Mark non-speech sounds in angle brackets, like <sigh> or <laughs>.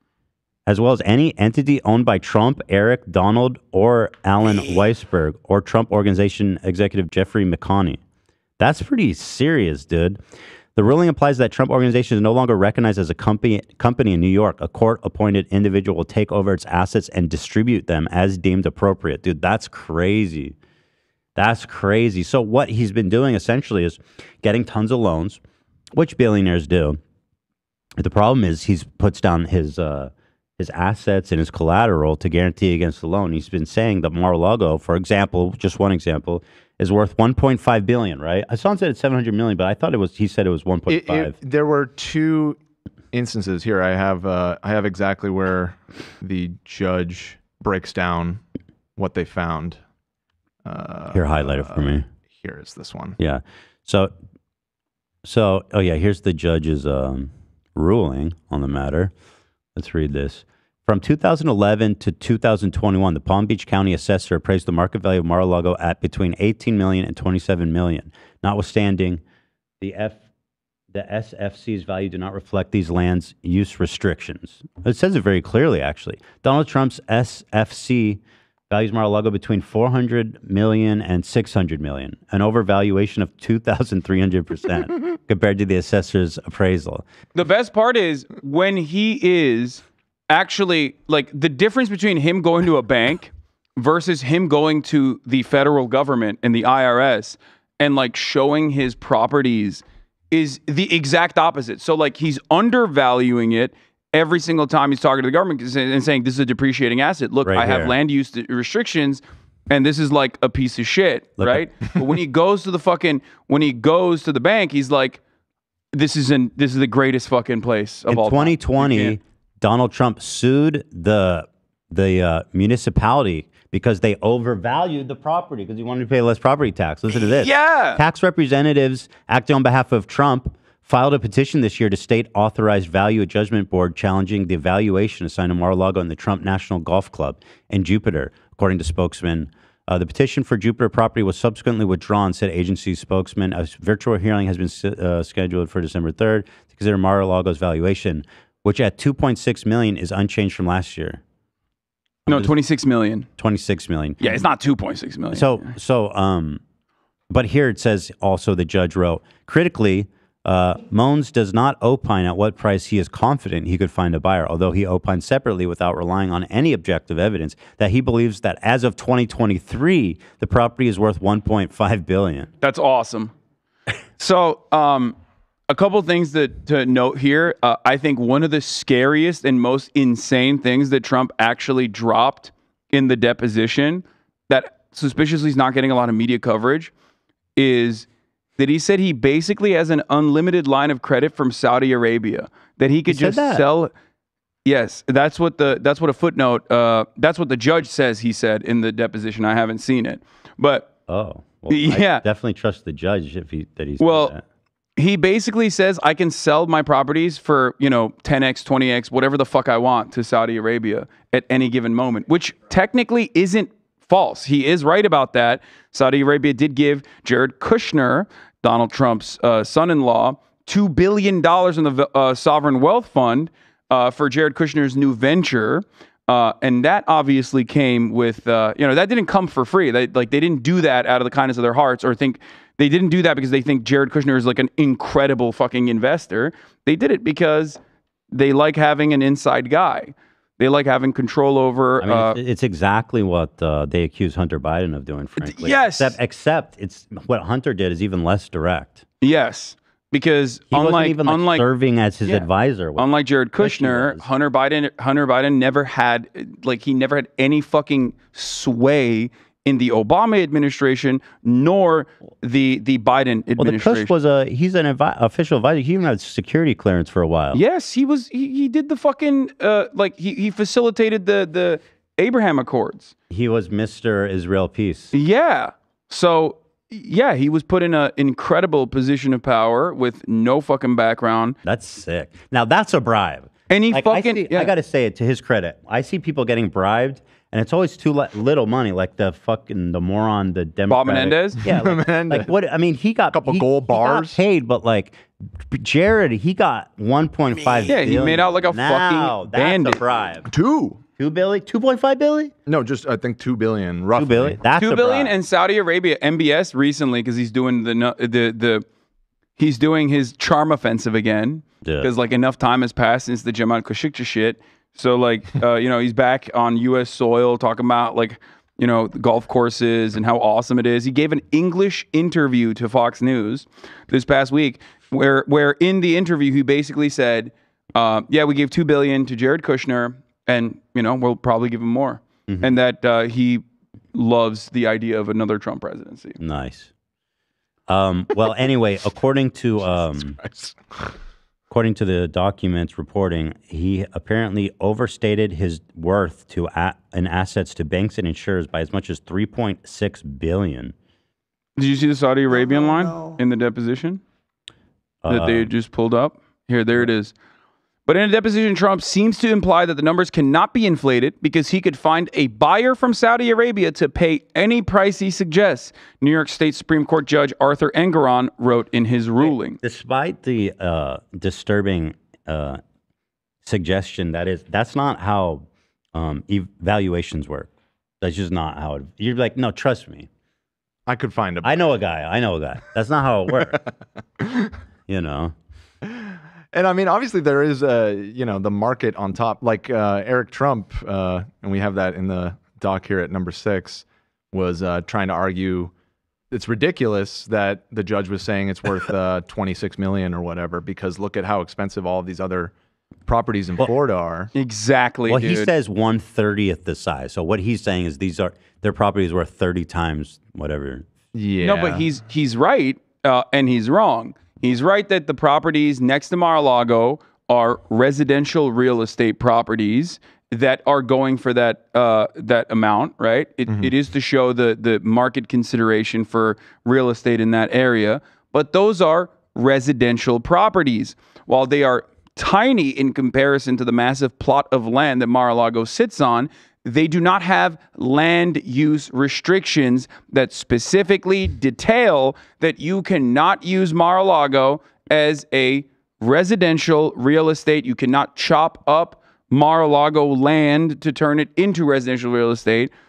as well as any entity owned by Trump, Eric, Donald, or Allen Weisselberg, or Trump Organization executive Jeffrey McConney. That's pretty serious, dude. The ruling implies that Trump Organization is no longer recognized as a company, company in New York. A court appointed individual will take over its assets and distribute them as deemed appropriate. Dude, that's crazy. That's crazy. So, what he's been doing essentially is getting tons of loans, which billionaires do. The problem is he's puts down his uh, his assets and his collateral to guarantee against the loan. He's been saying that Mar-a-Lago, for example, just one example, is worth 1.5 billion. Right? I saw it said it's 700 million, but I thought it was. He said it was 1.5. It- it- there were two instances here. I have uh, I have exactly where the judge breaks down what they found. Uh, Here, highlight it for me. Here is this one. Yeah. So, so oh yeah, here's the judge's um, ruling on the matter. Let's read this. From 2011 to 2021, the Palm Beach County assessor appraised the market value of Mar-a-Lago at between 18 million and 27 million. Notwithstanding, the F the SFC's value do not reflect these lands use restrictions. It says it very clearly, actually. Donald Trump's SFC values Mar-a-Lago between 400 million and 600 million, an overvaluation of 2,300% <laughs> compared to the assessor's appraisal. The best part is when he is actually like the difference between him going to a bank versus him going to the federal government and the IRS and like showing his properties is the exact opposite. So like he's undervaluing it every single time he's talking to the government and saying this is a depreciating asset. Look, Right I have here. land use restrictions and this is like a piece of shit, Look right? but when he goes to the fucking when he goes to the bank, he's like this is in this is the greatest fucking place of In all time. 2020, can't- Donald Trump sued the the uh, municipality because they overvalued the property because he wanted to pay less property tax. Listen to this. Yeah. Tax representatives acting on behalf of Trump filed a petition this year to state authorized value adjustment board challenging the valuation assigned to Mar-a-Lago and the Trump National Golf Club in Jupiter, according to spokesman. Uh, the petition for Jupiter property was subsequently withdrawn, said agency spokesman. A virtual hearing has been uh, scheduled for December 3rd to consider Mar-a-Lago's valuation, which at 2.6 million is unchanged from last year. No, 26 million. 26 million. Yeah, it's not 2.6 million. So, so, um, but here it says also the judge wrote critically, Uh, Moens does not opine at what price he is confident he could find a buyer, although he opines separately without relying on any objective evidence that he believes that as of 2023, the property is worth 1.5 billion. That's awesome. <laughs> So, um, a couple things to, to note here. Uh, I think one of the scariest and most insane things that Trump actually dropped in the deposition that suspiciously is not getting a lot of media coverage is that he said he basically has an unlimited line of credit from Saudi Arabia that he could said just sell. Yes, that's what the that's what a footnote. Uh, that's what the judge says. He said in the deposition. I haven't seen it, but Oh, well, Yeah. I definitely trust the judge if he that he's well, he basically says I can sell my properties for, you know, 10x, 20x, whatever the fuck I want to Saudi Arabia at any given moment, which technically isn't false. He is right about that. Saudi Arabia did give Jared Kushner, Donald Trump's uh, son-in-law, $2 billion in the uh, Sovereign Wealth Fund uh, for Jared Kushner's new venture. Uh, and that obviously came with, uh, you know, that didn't come for free. They, like, they didn't do that out of the kindness of their hearts or think they didn't do that because they think Jared Kushner is like an incredible fucking investor. They did it because they like having an inside guy. They like having control over. I mean, uh, it's, it's exactly what uh, they accuse Hunter Biden of doing, frankly. yes. Except, except it's what Hunter did is even less direct. yes, because He unlike even, like, unlike serving as his Yeah. advisor. Unlike Jared Kushner, Hunter Biden, Hunter Biden never had like he never had any fucking sway in the Obama administration nor the the Biden administration. Well, the. Kush was a he's an advi- official advisor. He even had security clearance for a while. Yes, he was. He, he did the fucking uh, like he, he facilitated the the Abraham Accords. He was Mister Israel Peace. Yeah. So yeah, he was put in an incredible position of power with no fucking background. That's sick. Now that's a bribe. And he Like, fucking I, see, yeah. I got to say it to his credit. I see people getting bribed, and it's always too li- little money. Like the fucking the moron, the Democrat. Menendez? Yeah, like, <laughs> like what? I mean, he got a couple gold bars paid, but like Jared, he got one point five. Yeah, he made out like a now, fucking that's bandit. A bribe. Two. Two billion. Two point five billion. No, just I think two billion roughly. billion? That's Two a billion bribe. and Saudi Arabia MBS recently because he's doing the nu- the the he's doing his charm offensive again Yeah. because like enough time has passed since the Jamal Khashoggi shit. So like <laughs> uh, you know he's back on U.S. soil talking about like you know golf courses and how awesome it is. He gave an English interview to Fox News this past week where where in the interview he basically said, uh, "Yeah, we gave two billion to Jared Kushner, and you know we'll probably give him more." Mm-hmm. and that uh, he loves the idea of another Trump presidency. Nice. Um, well, anyway, according to <laughs> um, according to the documents reporting, he apparently overstated his worth to a- and assets to banks and insurers by as much as three point six billion. Did you see the Saudi Arabian line in the deposition that they Uh, just pulled up? Here, there it is. But in a deposition, Trump seems to imply that the numbers cannot be inflated because he could find a buyer from Saudi Arabia to pay any price he suggests. New York State Supreme Court Judge Arthur Engoron wrote in his ruling. Despite the uh, disturbing uh, suggestion, that is that's not how um, evaluations work. That's just not how it. You're like, no, trust me. I could find a. I know a guy. I know a guy. That's not how it works. <laughs> you know. And I mean, obviously, there is a you know the market on top. Like uh, Eric Trump, uh, and we have that in the doc here at number six, was uh, trying to argue it's ridiculous that the judge was saying it's worth uh, <laughs> 26 million or whatever because look at how expensive all of these other properties in Florida are. Exactly. Well, he says one thirtieth the size. So what he's saying is these are their properties worth thirty times whatever. Yeah. No, but he's he's right uh, and he's wrong. He's right that the properties next to Mar-a-Lago are residential real estate properties that are going for that uh, that amount, right? It, it is to show the the market consideration for real estate in that area, but those are residential properties. While they are tiny in comparison to the massive plot of land that Mar-a-Lago sits on, they do not have land use restrictions that specifically detail that you cannot use Mar-a-Lago as a residential real estate. You cannot chop up Mar-a-Lago land to turn it into residential real estate.